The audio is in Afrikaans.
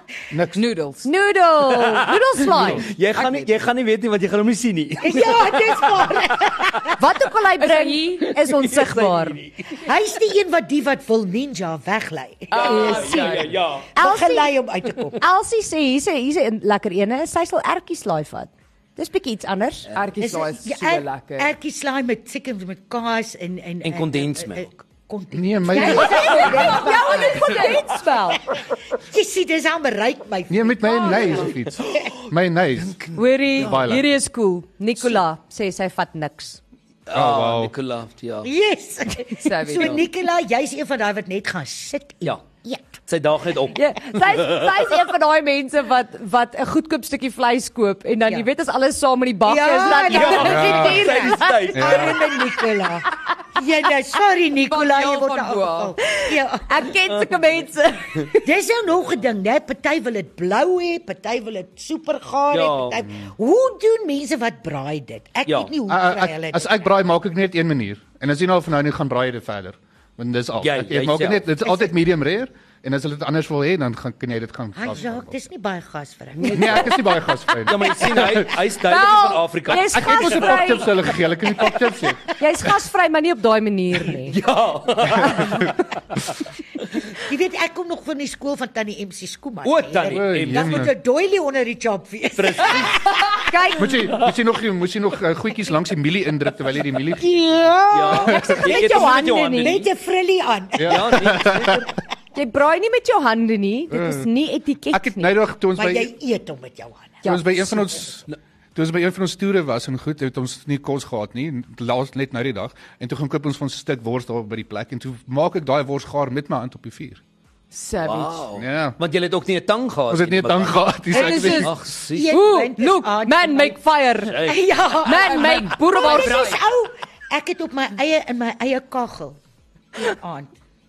niks. Noodles. Noodle, noodle slime. Jy gaan nie jy gaan nie weet nie wat jy gaan hom nie sien nie. Ja, dis waar. Wat ook al hy hy bring hier? is onsigbaar. Hy's die een wat die wat wil ninja weglei. Ah, ja, ja, ja. Al Elsie- gelei om uit te kom. Elsie sê hier's 'n hier's 'n lekker ene, sy sal ertjies laai vat. Dis bietjie iets anders. Ertjie slaai is ja, so er- lekker. Ertjie slaai met seker met kaas en en eh, En kondensmelk. Kondens. Nee, my Ja, en dit kon net spel. Jy sien dis aan bereik my. nee met my neus of iets. My neus. Hoorie, Ja, Baie lekker. hierdie is cool. Nicola sê sy vat niks. Ah, Oh, wow. Nicola, ja. Yes. Savvy so dog. Nicola, jy's een van daai wat net gaan sit. Ja. Eet. Sy dag het op. Ja, sy sy is een van daai mense wat wat 'n goedkoop stukkie vleis koop en dan Ja. jy weet as alles saam met die bakkie is dan ja. Dit Sy is is tyd. Ja. Arme Nicola. Ja, nee, sorry Nicola, Van jy Jaal word van nou Boa. afgeval. Ja. Ek ken sulke mense. Dis nou nog 'n ding, né? Party wil dit blou hê, party wil dit super gaar hê, Ja. party. Hoe doen mense wat braai dit? Ek Ja. weet nie hoe Ah, ah, kry hulle ek, dit. as ek braai maak ek net een manier en as jy nou van nou nie gaan braai dit verder want dis al Jy- ek, ek jy maak dit self. net dit is altyd medium rare en as hulle dit anders wil hê dan gaan kan jy dit gaan Hy gas- sê dis nie baie gas vir hom. nee ek is nie baie gasvry Ja, nie. maar jy sien hy hy's duidelik nie van Wel, Afrika. dis ek het mos 'n pak gasvry. chips hulle gegee hulle kan nie pak chips hê Jy's gasvry, maar nie op daai manier nie. Ja. Jy weet ek kom nog van die skool van tannie MC Skooman. O, hè, tannie en MC. Dan moet 'n doilie onder die chop wees. Kyk, moet jy moet jy nog moet jy nog uh, goedjies langs die mielie indruk terwyl jy die mielie Ja. Ja. Jy met eet jou nie hande nie. Met 'n frillie aan. Ja, nee. jy braai nie met jou hande nie. Dit is nie etiket ek het nie. nou nog toe ons Maar by jy eet hom met jou hande. toe ons by een van ons Toe ons by een van ons toere was en goed, het ons nie kos gehad nie, laas net nou die dag en toe gaan koop ons van 'n stuk wors daar by die plek en toe maak ek daai wors gaar met my hand op die vuur. Savage. Wow. Ja. Want jy het ook nie 'n tang gehad Ons het net dan gehad, dis En is dit- ek. Ag, sien. Eet Ooh, wind is look, aan. man make fire. Hey. Ja. Man make boerewal Dis is braai. ou. Ek het op my eie in my eie kaggel een aand